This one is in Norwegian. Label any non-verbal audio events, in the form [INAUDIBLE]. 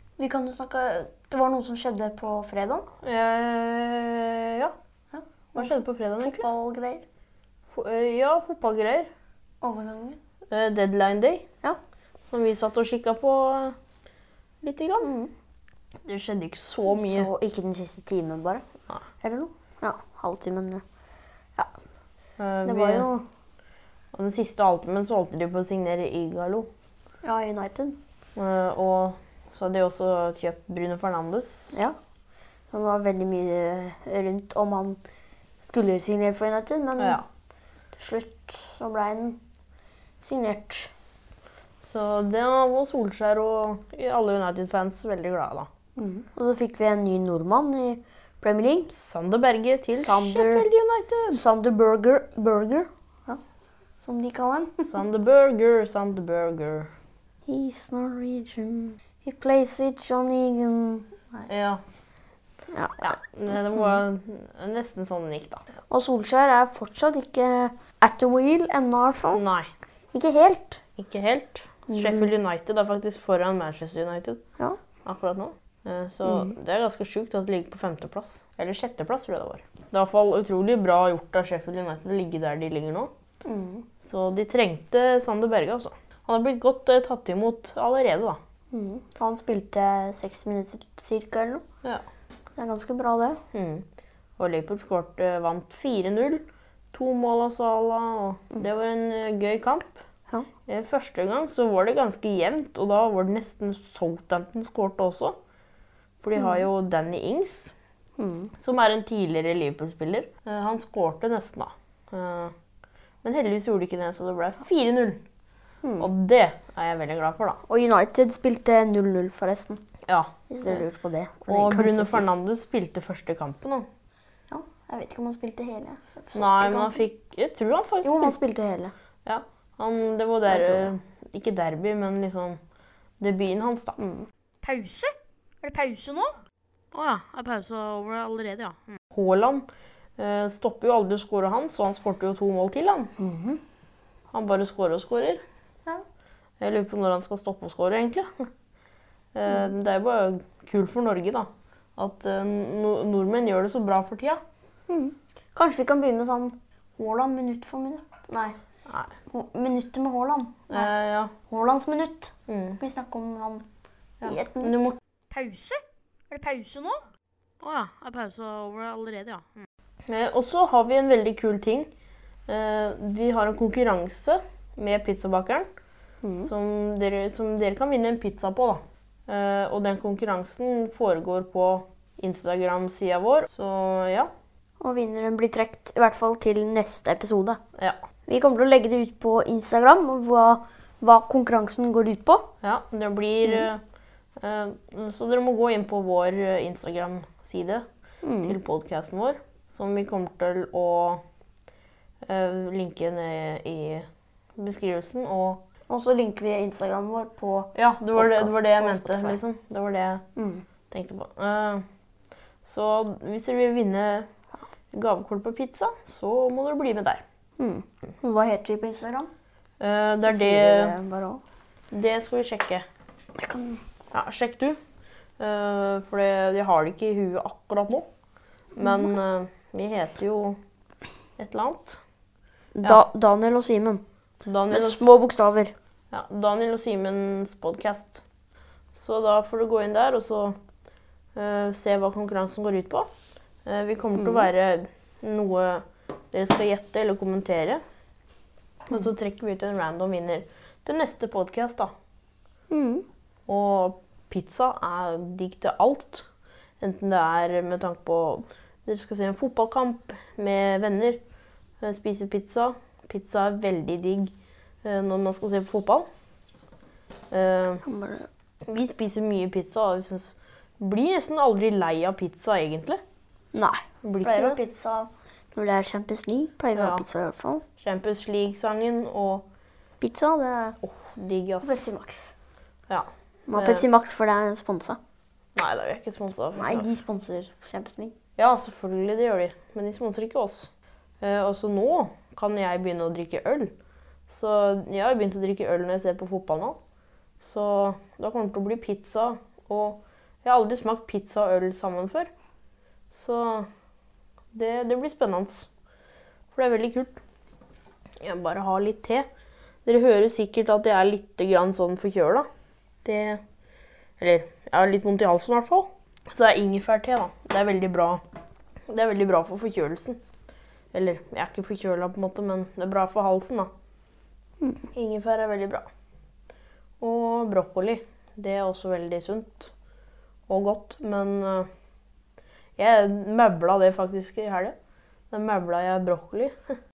Vi kan jo snakke Det var noe som skjedde på fredag. Eh, ja. Hva skjedde på fredag, egentlig? Fotballgreier. Fo- eh, ja, fotballgreier. Overganger. eh, Deadline Day. Ja. Som vi satt og kikka på eh, lite grann. Mhm. Det skjedde ikke så mye. Så ikke den siste timen, bare. Nei. Eller noe. Ja, halvtimen. ja. Eh, Det vi- var jo og Den siste halvtimen så holdt de på å signere Igalo. ja, United. Eh, og så hadde de også kjøpt Bruno Fernandes. Ja. Han var veldig mye rundt om han skulle signere for United, men Ja. til slutt så ble han signert. Så det var Solskjær og alle United-fans veldig glade, da. Mm. Og så fikk vi en ny nordmann i Premier League. Sander Berge til Sander- Sheffield United. Sander Burger, Burger ja, som de kaller han. Sander Burger, Sander Burger. He's Norwegian. He plays with John Egan. Ja. Ja. ja. Det var nesten sånn det gikk, da. Og Solskjær er fortsatt ikke at the wheel ennå, i hvert fall. Nei. Ikke helt. Ikke helt. Sheffield United er faktisk foran Manchester United Ja. akkurat nå. Eh, Så det er ganske sjukt at det ligger på femteplass. Eller sjetteplass, tror jeg det var. Det er iallfall utrolig bra gjort av Sheffield United å ligge der de ligger nå. Mm. Så de trengte Sander Berge, altså. Han har blitt godt eh, tatt imot allerede, da. Mm. Han spilte seks minutter cirka eller noe. Ja. Det er ganske bra, det. Mm. Og Liverpool skårte, vant 4-0. To mål av Salah. Og det var en eh, gøy kamp. Mm. Ja. Eh, Første gang så var det ganske jevnt, og da var det nesten Southampton skårte også. For de Mm. har jo Danny Ings, Mm. som er en tidligere Liverpool-spiller. Eh, Han skårte nesten, da. Eh, Men heldigvis gjorde de ikke det, så det ble 4-0. Hmm. Og det er jeg veldig glad for, da. Og United spilte 0-0, forresten. Ja. Hvis dere lurte på det. For det Og kan Bruno jeg si. Fernandes spilte første kampen. Han. Ja, jeg vet ikke om han spilte hele. Nei, men han fikk Jeg tror han faktisk Jo, han spilte. spilte hele. Ja. Han, det var der, eh, Jeg tror ikke derby, men liksom debuten hans, da. Pause? Er det pause nå? Å ja. Er pausa over allerede, ja? Mm. Haaland eh, stopper jo aldri å skåre han, så han skårte jo to mål til, han. Han bare skårer og skårer. Ja. Jeg lurer på når han skal stoppe å skåre, egentlig. [LAUGHS] Eh, Det er jo bare kult for Norge, da. At eh, no nordmenn gjør det så bra for tida. Kanskje vi kan begynne med sånn Haaland minutt for minutt? Nei. Nei. Ho- Minuttet med Haaland. Eh, ja. Haalands minutt. Mm. Kan vi snakke om han Ja. i et Men du minutt? må Pause? Er det pause nå? Å ja. Er pausa over allerede, ja? Mm. Eh, Og så har vi en veldig kul ting. Eh, Vi har en konkurranse med pizzabakeren som, dere, som dere kan vinne en pizza på. Da. Eh, Og den konkurransen foregår på Instagram-sida vår. Så ja. Og vinneren blir trukket i hvert fall til neste episode. Ja. Vi kommer til å legge det ut på Instagram hva, hva konkurransen går ut på. ja det blir eh, eh, Så dere må gå inn på vår eh, Instagram-side Mm. til podkasten vår, som vi kommer til å eh, linke ned i beskrivelsen. og Og så linker vi Instagramen vår på Ja, det var det, det, var det jeg Podcast på mente. Spotify. Liksom. Det var det jeg Mm. tenkte på. Eh, så hvis dere vil vinne gavekort på pizza, så må dere bli med der. Mm. Hva heter vi på Instagram? Eh, det er Sier det dere bare også. Det skal vi sjekke. Jeg kan... Ja, sjekk du. Eh, for det, jeg har det ikke i huet akkurat nå. Men eh, vi heter jo et eller annet. da, Daniel og Simen. Med Daniel og, små bokstaver. ja, Daniel og Simens podkast. Så da får du gå inn der og så eh, se hva konkurransen går ut på. Eh, vi kommer til å være noe dere skal gjette eller kommentere. Og så trekker vi ut en random vinner til neste podkast, da. Mm. Og pizza er digg til alt. Enten det er med tanke på dere skal se en fotballkamp med venner, eh, spise pizza. Pizza er veldig digg eh, når man skal se på fotball. Eh, vi spiser mye pizza, og vi synes, blir nesten aldri lei av pizza, egentlig. Nei. Blir Pleier å ha ikke det. pizza når det er Champions League. Pleier vi å Ja. ha pizza i hvert fall. Champions League-sangen og Pizza, det er åh, digg, ass. Pepsi Max. Ja. Må Eh. ha Pepsi Max, for det er sponsa. Nei, det er jo ikke sponsa. Nei, de sponser Champions League. Ja, selvfølgelig, det gjør de. Men de sponser ikke oss. Eh, og så nå kan jeg begynne å drikke øl. Så jeg har begynt å drikke øl når jeg ser på fotball nå. Så da kommer det til å bli pizza og Jeg har aldri smakt pizza og øl sammen før. Så det, det blir spennende. For det er veldig kult. Jeg bare har litt te. Dere hører sikkert at jeg er litt grann sånn forkjøla. Det Eller jeg har litt vondt i halsen i hvert fall. Så det er ingefærte, da. Det er veldig bra. Det er veldig bra for forkjølelsen. Eller jeg er ikke forkjøla, på en måte, men det er bra for halsen, da. Mm. Ingefær er veldig bra. Og brokkoli. Det er også veldig sunt og godt, men øh, jeg møbla det faktisk i helga. Da møbla jeg brokkoli. [LAUGHS]